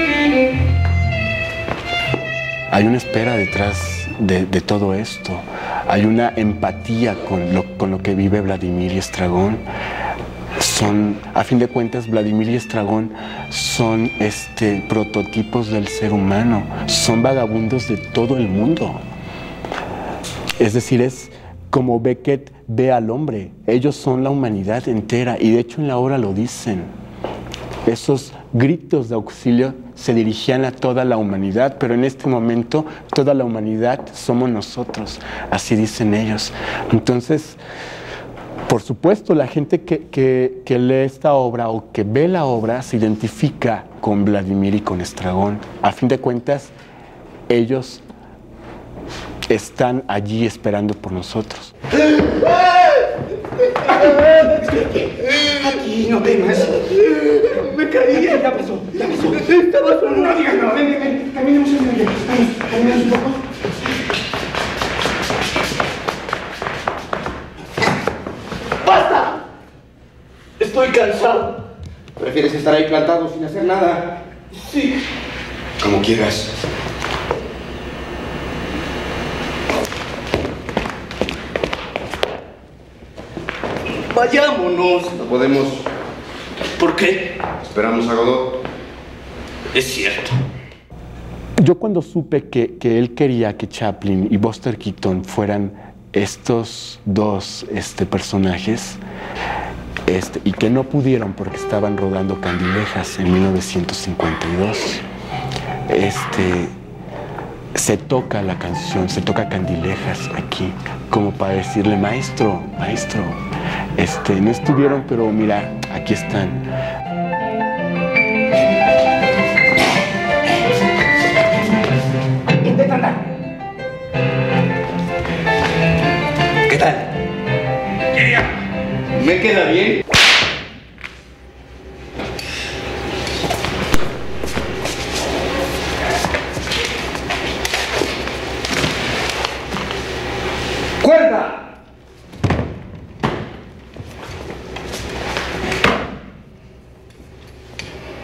Hay una espera detrás de, todo esto. Hay una empatía con lo, con lo que vive Vladimir y Estragón. Son, a fin de cuentas, Vladimir y Estragón son este, prototipos del ser humano. Son vagabundos de todo el mundo. Es decir, es como Beckett ve al hombre. Ellos son la humanidad entera y de hecho en la obra lo dicen. Esos gritos de auxilio se dirigían a toda la humanidad, pero en este momento toda la humanidad somos nosotros, así dicen ellos. Entonces, por supuesto, la gente que, que- lee esta obra o que ve la obra se identifica con Vladimir y con Estragón. A fin de cuentas, ellos están allí esperando por nosotros. No temas. Me caí. Ya pasó, ya pasó. Estaba solo. No digas nada. Ven, ven, ven. Caminemos el Vamos, caminemos un poco. ¡Basta! Estoy cansado. ¿Prefieres estar ahí plantado sin hacer nada? Sí. Como quieras. Vayámonos. No podemos. ¿Por qué? Esperamos a Godot. Es cierto. Yo cuando supe que, que él quería que Chaplin y Buster Keaton fueran estos dos este, personajes, este, y que no pudieron porque estaban rodando Candilejas en 1952. Este, se toca la canción, se toca Candilejas aquí, como para decirle, maestro, maestro, este, no estuvieron, pero mira, aquí están. ¿Me queda bien?